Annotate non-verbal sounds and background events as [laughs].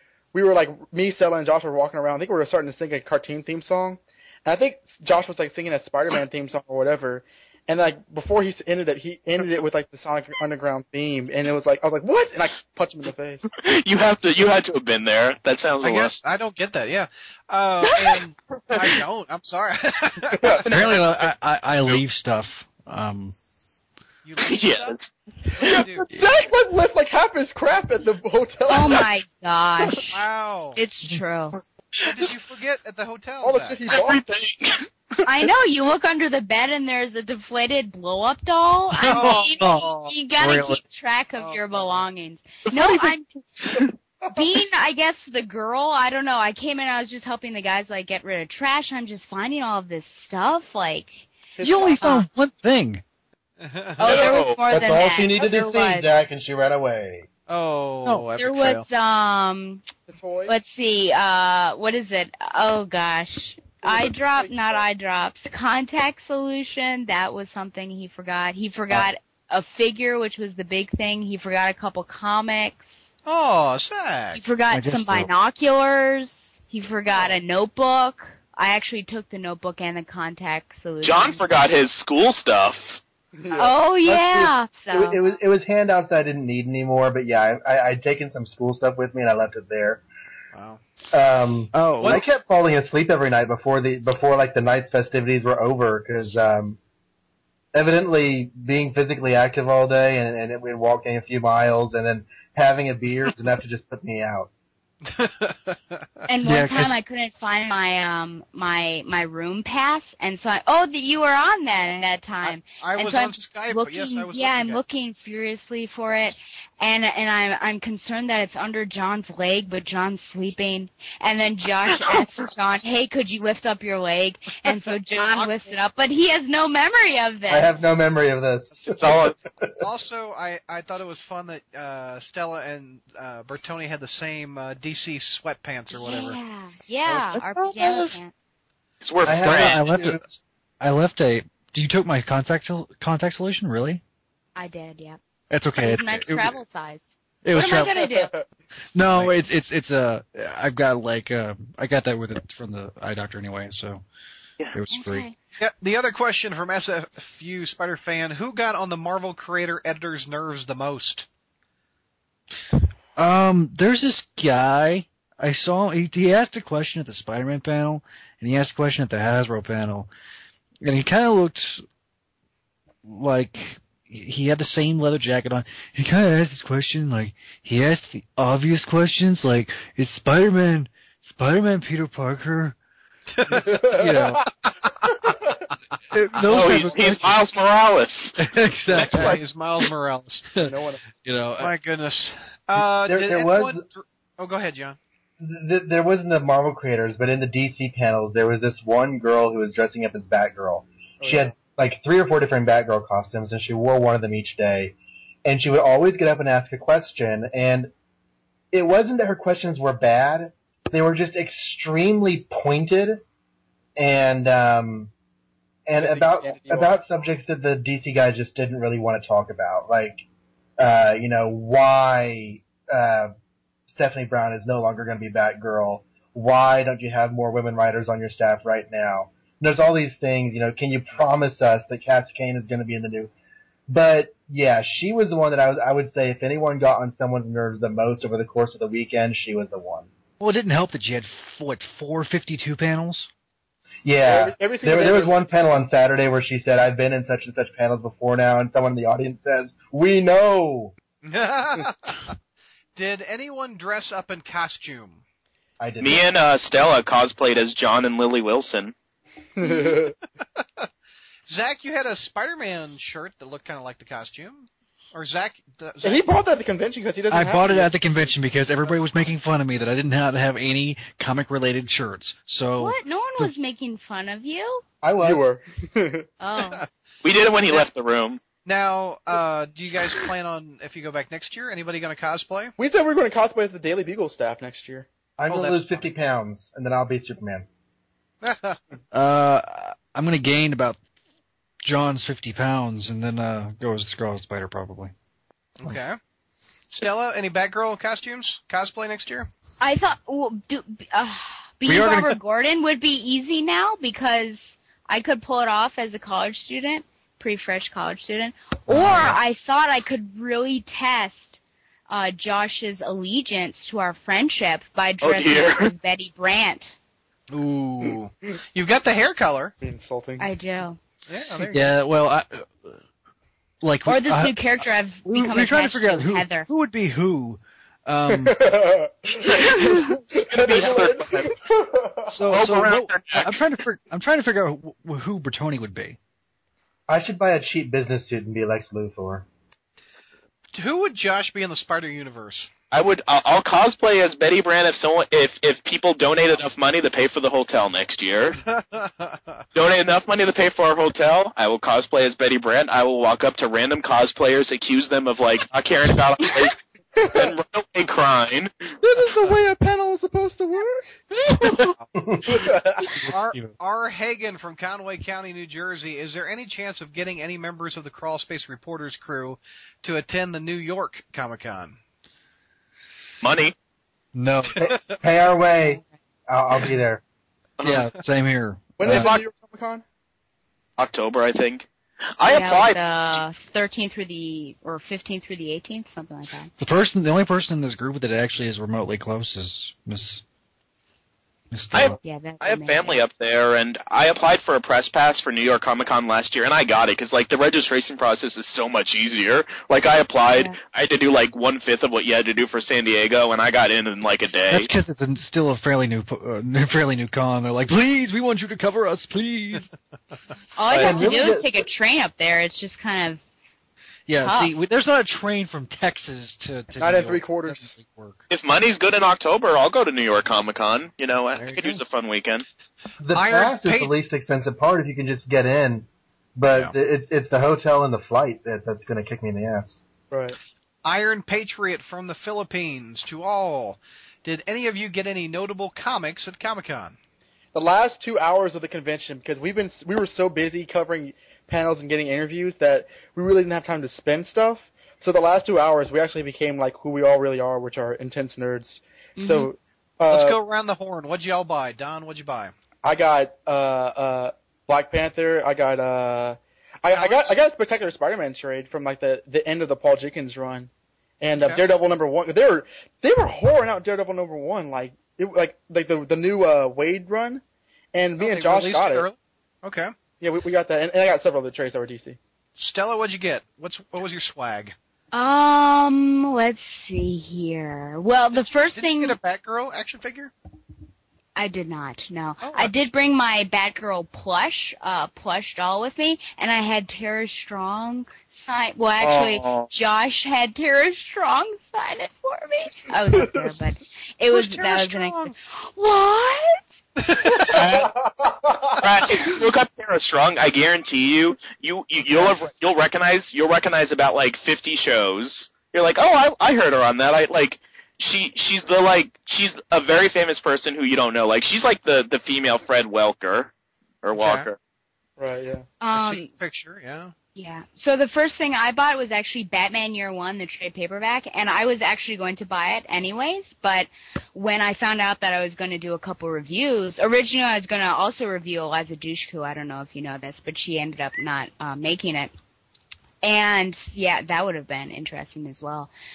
we were like me, Stella, and Josh were walking around. I think we were starting to sing a cartoon theme song, and I think Josh was like singing a Spider-Man theme song or whatever. And like before he ended it, he ended it with like the Sonic Underground theme, and it was like I was like, "What?" And I punched him in the face. [laughs] You have to. You had to have been there. That sounds I a guess I don't get that. Yeah, uh, and [laughs] I don't. I'm sorry. [laughs] Apparently, I, I, I leave stuff. Um, you leave Yeah. stuff? What do? Zach like left like half his crap at the hotel. Oh my gosh, Wow. it's true. What did you forget at the hotel? All the Zach? shit he bought. Everything. I know. You look under the bed and there's a deflated blow up doll. [laughs] I mean, Oh, you gotta really? keep track of Oh, your belongings. [laughs] No, I'm being, I guess, the girl. I don't know. I came in. I was just helping the guys like get rid of trash. I'm just finding all of this stuff. Like, you only found one thing. [laughs] oh, there was more That's than all that. she needed there to see, was, Zach, and she ran away. oh, No, There betrayal. was um. The toy. Let's see. Uh, what is it? Oh gosh. Eye drop, not eye drops. Contact solution. That was something he forgot. He forgot a figure, which was the big thing. He forgot a couple comics. Oh, Zach. He forgot some so. binoculars. He forgot a notebook. I actually took the notebook and the contact solution. John forgot his school stuff. Yeah. Oh yeah. It, So wa- it was it was handouts that I didn't need anymore, but yeah, I, I, I'd taken some school stuff with me and I left it there. Wow. Um, Oh, well, I kept falling asleep every night before the before like the night's festivities were over because um, evidently being physically active all day and, and, and walking a few miles and then having a beer [laughs] is enough to just put me out. [laughs] And one Yeah, 'cause- time I couldn't find my um my my room pass, and so I oh that you were on that at that time. I and was so on I'm Skype, but looking, yes, I was yeah, looking I'm at- looking furiously for it, and and I'm I'm concerned that it's under John's leg, but John's sleeping. And then Josh [laughs] asks John, "Hey, could you lift up your leg?" And so [laughs] John lifts it up, but he has no memory of this. I have no memory of this. Solid. Also, I I thought it was fun that uh Stella and uh Bertoni had the same uh DC sweatpants or whatever. Yeah, yeah, our That's- pajama pants. We're I have- I left it. I left a. Do you took my contact contact solution, really? I did, yeah. That's okay. it's It, nice it, travel size. it was what am I gonna do? [laughs] No, it's it's it's a. I've got like uh, I got that with it from the eye doctor anyway, so it was free. Yeah, the other question from SFU Spider Fan: Who got on the Marvel creator editor's nerves the most? Um, there's this guy I saw. He, he asked a question at the Spider-Man panel, and he asked a question at the Hasbro panel, and he kind of looked like he had the same leather jacket on. He kind of asked this question like he asked the obvious questions, like is Spider-Man Spider-Man Peter Parker? [laughs] you know, those [laughs] Oh, he's, [laughs] he's. Miles Morales. exactly. That is [laughs] Miles Morales. no one. You know, My goodness. Uh, There- did there anyone was- th- oh, go ahead, John. Th- there wasn't the Marvel creators, but in the DC panels, there was this one girl who was dressing up as Batgirl. she had like three or four different Batgirl costumes, and she wore one of them each day. And she would always get up and ask a question, and it wasn't that her questions were bad; they were just extremely pointed, and um, and about about subjects that the DC guys just didn't really want to talk about. Like uh, you know, why uh, Stephanie Brown is no longer going to be Batgirl. Why don't you have more women writers on your staff right now? And there's all these things, you know, can you promise us that Cassie Cain is going to be in the new? But yeah, she was the one that I was, I would say if anyone got on someone's nerves the most over the course of the weekend, she was the one. Well, it didn't help that you had what four fifty-two panels. Yeah, Every- every there, there was was- one panel on Saturday where she said, "I've been in such and such panels before now," and someone in the audience says, "We know." [laughs] Did anyone dress up in costume? I did. Me and uh, Stella cosplayed as John and Lily Wilson. [laughs] Zach, you had a Spider-Man shirt that looked kind of like the costume. Or Zach, the, Zach he bought that at the convention because he doesn't. I have bought it to. at the convention because everybody was making fun of me that I didn't have, have any comic-related shirts. So What? No one was making fun of you. I was. You were. [laughs] [laughs] Oh, We did it when he left the room. now, uh, do you guys plan on if you go back next year? Anybody going to cosplay? we said we are going to cosplay as the Daily Bugle staff next year. I'm Oh, gonna lose 50 pounds, and then I'll be Superman. [laughs] uh, I'm going to gain about John's fifty pounds and then uh, go as Scarlet Spider probably. okay. Stella, any Batgirl costumes? Cosplay next year? I thought well, do, uh, being We are gonna Barbara Gordon would be easy now because I could pull it off as a college student, pretty fresh college student, or I thought I could really test uh, Josh's allegiance to our friendship by Oh, dressing dear. up as Betty Brant. Ooh. You've got the hair color. Insulting. I do. Yeah, Yeah, well, I, like Or this I- new character I've we, become we're trying to figure out who Heather. who would be who. Um, [laughs] [laughs] so, Rope so around what- I'm trying to fig- I'm trying to figure out wh- who Bertoni would be. I should buy a cheap business suit and be Lex Luthor. Who would Josh be in the Spider Universe? I would. I'll, I'll cosplay as Betty Brant if someone, if if people donate enough money to pay for the hotel next year. [laughs] donate enough money to pay for our hotel. I will cosplay as Betty Brant. I will walk up to random cosplayers, accuse them of like not caring about our [laughs] and run away crying. this is the way a panel is supposed to work. [laughs] R. R. Hagen from Conway County, New Jersey. Is there any chance of getting any members of the Crawl Space Reporters crew to attend the New York Comic Con? Money. No. Pay, pay our way. I'll, I'll be there. yeah, same here. when Uh, is the New Comic Con? October, I think. I yeah, applied. the 13th through the or 15th through the 18th, something like that. the person, the only person in this group that actually is remotely close is Miss. Miss I have- Yeah, I have amazing. family up there, and I applied for a press pass for New York Comic Con last year, and I got it because like the registration process is so much easier. Like I applied, Yeah. I had to do like one fifth of what you had to do for San Diego, and I got in in like a day. That's because it's a, still a fairly new, po- uh, fairly new con. They're like, please, we want you to cover us, please. All I have to do is take a train up there. It's just kind of Yeah, Tough. see, we, there's not a train from Texas to. to Not New in three York. quarters. Work. if money's good in October, I'll go to New York Comic Con. You know, I you could go. use a fun weekend. The Iron pass is the least expensive part if you can just get in, but Yeah. it's it's the hotel and the flight that that's going to kick me in the ass. Right. Iron Patriot from the Philippines to all. Did any of you get any notable comics at Comic Con? The last two hours of the convention, because we've been we were so busy covering panels and getting interviews that we really didn't have time to spend stuff. So the last two hours, we actually became like who we all really are, which are intense nerds. So uh, Let's go around the horn. What'd y'all buy? Don, what'd you buy? I got uh uh Black Panther. I got uh I, I got I got a spectacular Spider-Man trade from like the the end of the Paul Jenkins run, and uh, Okay. Daredevil number one. They were they were whoring out Daredevil number one like it like like the the new uh Waid run, and me Oh, and Josh got it. early? Okay. Yeah, we, we got that, and, and I got several other trays that were DC. Stella, what'd you get? What's what was your swag? Um, let's see here. Well, the first Did thing you get a Batgirl action figure? I did not. No, Oh, I did bring my Batgirl plush, uh, plush doll with me, and I had Tara Strong sign. Well, actually, Oh. Josh had Tara Strong sign it for me. I was up [laughs] there, but it was Who's that Tara was an Strong? ex- what? Brad, if you look up Tara Strong, I guarantee you, you, you you'll have, you'll recognize you'll recognize about like fifty shows. You're like, oh, I I heard her on that. I like she she's the like she's a very famous person who you don't know. Like she's like the the female Fred Welker or Walker. right. Yeah. I Um, picture, yeah. Yeah. So the first thing I bought was actually Batman Year One, the trade paperback, and I was actually going to buy it anyways. But when I found out that I was going to do a couple reviews, originally I was going to also review Eliza Dushku. I don't know if you know this, but she ended up not uh, making it. And yeah, that would have been interesting as well.